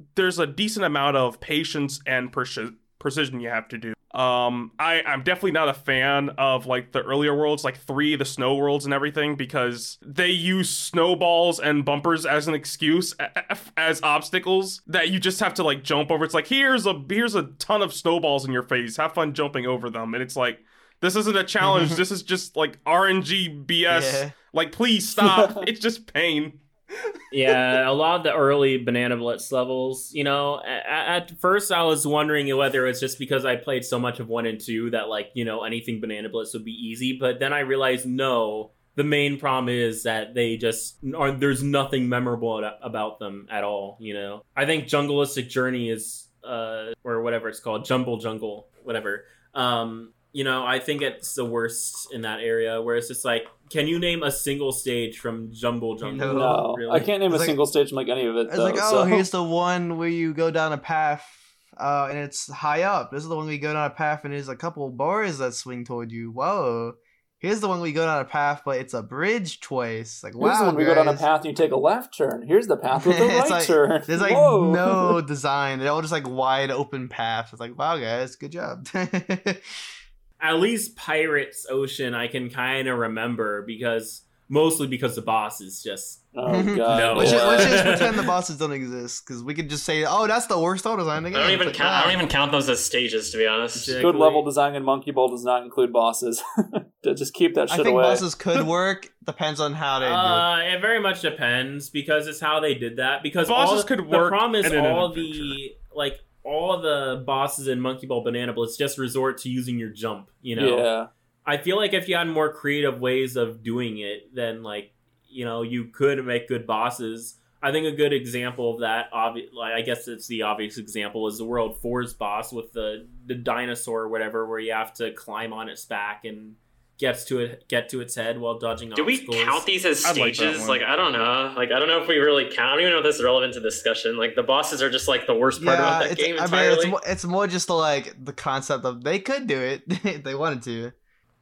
there's a decent amount of patience and preci- precision you have to do. Um, I I'm definitely not a fan of like the earlier worlds, like three, the snow worlds and everything, because they use snowballs and bumpers as an excuse as obstacles that you just have to like jump over. It's like here's a here's a ton of snowballs in your face. Have fun jumping over them, and it's like. This isn't a challenge. this is just like RNG BS. Yeah. Like, please stop. it's just pain. Yeah, a lot of the early Banana Blitz levels, you know, at, at first I was wondering whether it's just because I played so much of one and two that like, you know, anything Banana Blitz would be easy, but then I realized no, the main problem is that they just are there's nothing memorable about them at all, you know. I think Jungleistic Journey is uh or whatever it's called, Jumble Jungle, whatever. Um you know, I think it's the worst in that area where it's just like, can you name a single stage from Jumble Jungle? No. no, Really? I can't name It's a like- single stage from like any of it. It's though, like, oh, so- here's the one where you go down a path, uh, and it's high up. This is the one where you go down a path, and there's a couple bars that swing toward you. Whoa. Here's the one we go down a path, but it's a bridge twice. Like, wow. Here's the one we go down a path and you take a left turn. Here's the path with the right like- turn. There's like Whoa. no design. They're all just like wide open paths. It's like, wow, guys, good job. at least Pirates Ocean I can kind of remember because mostly because the boss is just Oh god. No. let's, just, let's just pretend the bosses don't exist because we could just say, oh, that's the worst level design in the I game. don't even like, count. I don't even count those as stages, to be honest. Shit. Good level design in Monkey Ball does not include bosses. Just keep that I think away. bosses could work. Depends on how they do. it. Uh, it very much depends because it's how they did that. Because all Bosses the, could the work problem is all the like all the bosses in Monkey Ball Banana Blitz just resort to using your jump. You know, Yeah. I feel like if you had more creative ways of doing it, then like you know you could make good bosses. I think a good example of that, obvi- like I guess it's the obvious example, is the World Fours boss with the the dinosaur or whatever, where you have to climb on its back and gets to it get to its head while dodging Do we count these as I'd like stages? Like, I don't know. Like I don't know if we really count. I don't even know if this is relevant to discussion. Like the bosses are just like the worst part about that it's, game I mean, it's more, it's more just the, like the concept of they could do it if they wanted to.